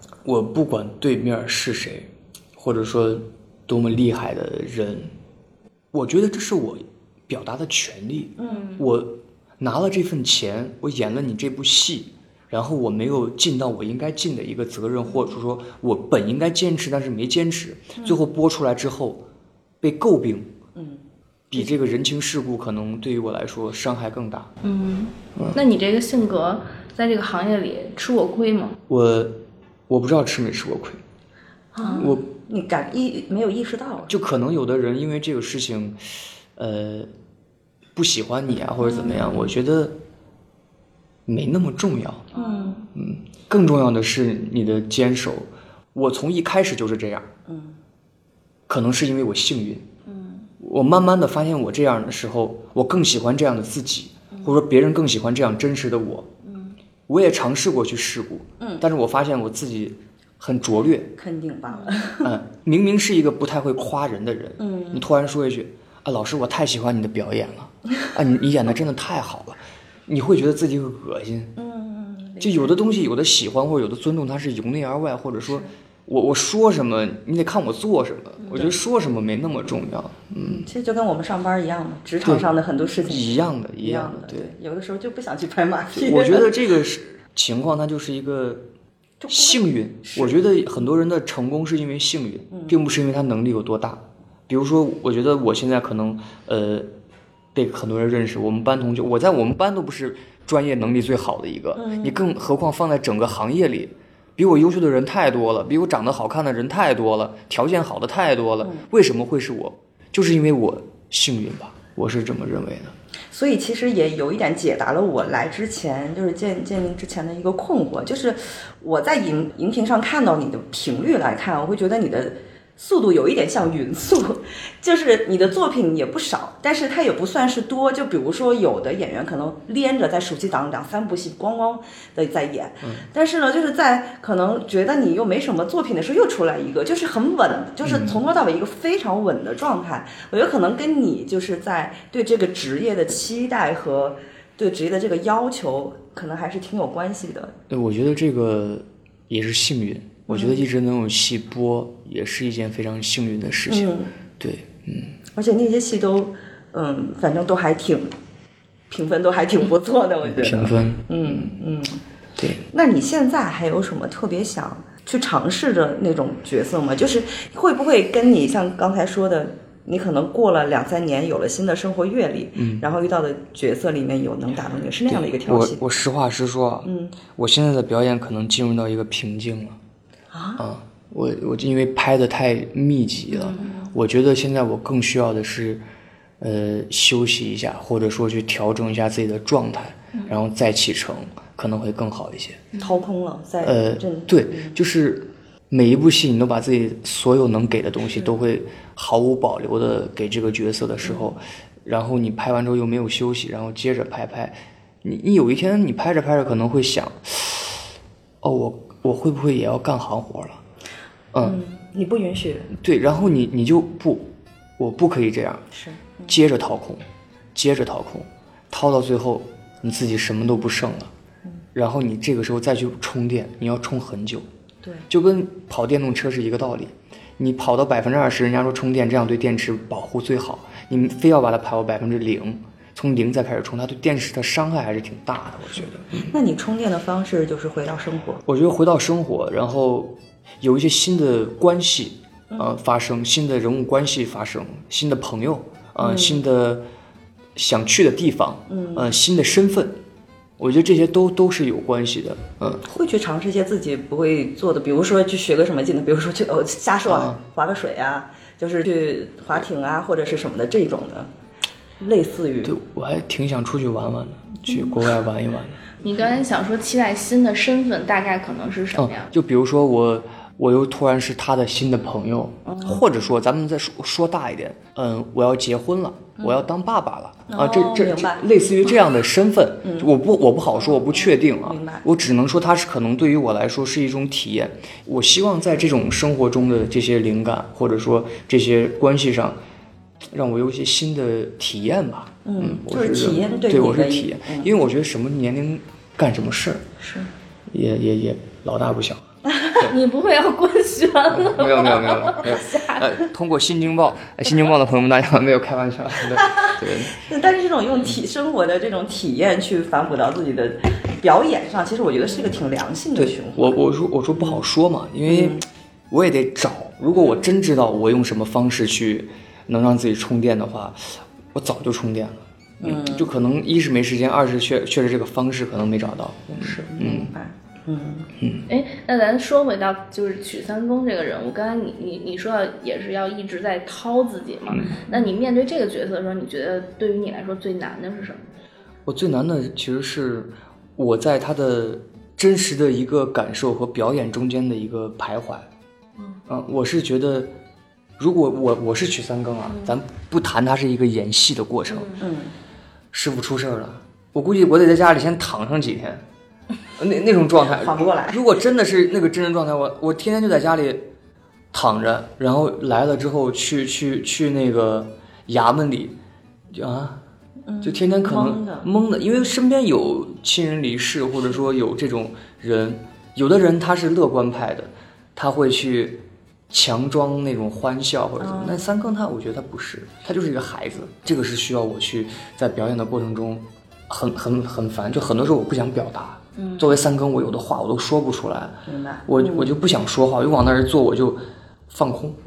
我不管对面是谁，或者说多么厉害的人，我觉得这是我表达的权利。嗯，我拿了这份钱，我演了你这部戏，然后我没有尽到我应该尽的一个责任，或者说我本应该坚持，但是没坚持，最后播出来之后被诟病，嗯，比这个人情世故可能对于我来说伤害更大。嗯，那你这个性格在这个行业里吃过亏吗？我我不知道吃没吃过亏，啊我你感意没有意识到，就可能有的人因为这个事情，呃，不喜欢你啊，或者怎么样，我觉得没那么重要。嗯更重要的是你的坚守。我从一开始就是这样，嗯可能是因为我幸运。嗯我慢慢的发现我这样的时候，我更喜欢这样的自己，或者说别人更喜欢这样真实的我。嗯我也尝试过去试过，嗯，但是我发现我自己很拙劣，肯定罢了。嗯，明明是一个不太会夸人的人，嗯，你突然说一句啊，老师，我太喜欢你的表演了，啊，你你演的真的太好了，你会觉得自己恶心，嗯嗯，就有的东西，有的喜欢或者有的尊重，它是由内而外，或者说我我说什么，你得看我做什么。我觉得说什么没那么重要，嗯，嗯其实就跟我们上班一样嘛，职场上的很多事情一样的，一样的。对。，有的时候就不想去拍马 屁。我觉得这个是情况，它就是一个就不幸运。我觉得很多人的成功是因为幸嗯运，并不是因为他能力有多大。比如说，我觉得我现在可能呃被很多人认识，我们班同学，我在我们班都不是专业能力最好的一个，嗯你更何况放在整个行业里。比我优秀的人太多了，比我长得好看的人太多了，条件好的太多嗯了。为什么会是我？就是因为我幸运吧，我是这么认为的。所以其实也有一点解答了我来之前就是见见您之前的一个困惑，就是我在荧荧屏上看到你的频率来看，我会觉得你的速度有一点像匀速， 就是你的作品也不少，但是它也不算是多。就比如说有的演员可能连着在暑期档两三部戏咣咣的在演，但是呢，就是在可能觉得你又没什么作品的时候，又出来一个，就是很稳，就是从头到尾一个非常稳的状态。我觉得可能跟你就是在对这个职业的期待和对职业的这个要求，可能还是挺有关系的。对，呃我觉得这个也是幸运。我嗯觉得一直能有戏播，也是一件非常幸运的事情。嗯对，嗯，而且那些戏都，嗯，反正都还挺评分都还挺不错的，我觉评得。分，嗯嗯，对，那你现在还有什么特别想去尝试的那种角色吗？就是会不会跟你像刚才说的，你可能过了两三年，有了新的生活阅历，嗯，然后遇到的角色里面有能打动你，是那样的一个调我戏我实话实说啊，嗯，我现在的表演可能进入到一个瓶颈了。啊？啊，我我因为拍的太密集了，嗯我觉得现在我更需要的是，呃，休息一下，或者说去调整一下自己的状态，嗯然后再启程，可能会更好一些。掏空了，在呃真，对，就是每一部戏你都把自己所有能给的东西都会毫无保留的给这个角色的时候，然后你拍完之后又没有休息，然后接着拍拍，你你有一天你拍着拍着可能会想，哦，我我会不会也要干行活了？呃嗯，你不允许对，然后你你就不，我不可以这样，是接着掏空，接着掏空，掏到最后你自己什么都不剩了，然后你这个时候再去充电，你要充很久。对，就跟跑电动车是一个道理。你跑到百分之二十，人家说充电这样对电池保护最好，你非要把它跑到百分之零，从零再开始充，它对电池的伤害还是挺大的。我觉得，那你充电的方式就是回到生活，我觉得回到生活，然后有一些新的关系，呃，发生新的人物关系发生，新的朋友，呃，新的想去的地方，嗯、呃，新的身份，我觉得这些都都是有关系的，嗯、会去尝试一些自己不会做的，比如说去学个什么技能，比如说去呃瞎说啊，划个水啊，就是去划艇啊，或者是什么的这种的，类似于对我还挺想出去玩玩的，去国外玩一玩的。你刚才想说期待新的身份，大概可能是什嗯么呀，？就比如说我，我又突然是他的新的朋友，哦或者说咱们再说说大一点，嗯，我要结婚了，我要当爸爸了、啊，这哦这明白嗯这类似于这样的身份，我不我不好说，我不确定啊明白，我只能说它是可能对于我来说是一种体验。我希望在这种生活中的这些灵感，或者说这些关系上。让我有一些新的体验吧，嗯，我就是这体验么对对你我的是一嗯体验，因为我觉得什么年龄干什么事儿，是也也也老大不小。你不会要 官宣了？没有没有没有没有，呃，通过新京报，呃新京报的朋友们，大家没有开玩笑，对对，那但是这种用体生活的这种体验去反哺到自己的表演上，其实我觉得是一个挺良性的对循环。我我说我说不好说嘛，因为我也得找。如果我真知道我用什么方式去能让自己充电的话，我早就充电了。嗯，就可能一是没时间，二是确确实这个方式可能没找到。是明白，嗯，哎，那咱说回到就是曲三公这个人物，刚才你你你说要也是要一直在掏自己嘛？那你面对这个角色的时候，你觉得对于你来说最难的是什么？我最难的其实是我在他的真实的一个感受和表演中间的一个徘徊。嗯、我是觉得，如果我我是曲三更啊，咱不谈他是一个演戏的过程。嗯，师傅出事儿了，我估计我得在家里先躺上几天，那那种状态缓不过来如果真的是那个真人状态，我我天天就在家里躺着，然后来了之后去去去那个衙门里，就啊，就天天可嗯懵能的懵的，因为身边有亲人离世，或者说有这种人，有的人他是乐观派的，他会去。强装那种欢笑或者嗯怎么，那三更他我觉得他不是，他就是一个孩子，这个是需要我去在表演的过程中很很很烦，就很多时候我不想表达。嗯，作为三更，我有的话我都说不出来，明白？我我就不想说话，我就往那儿一坐，我就放空。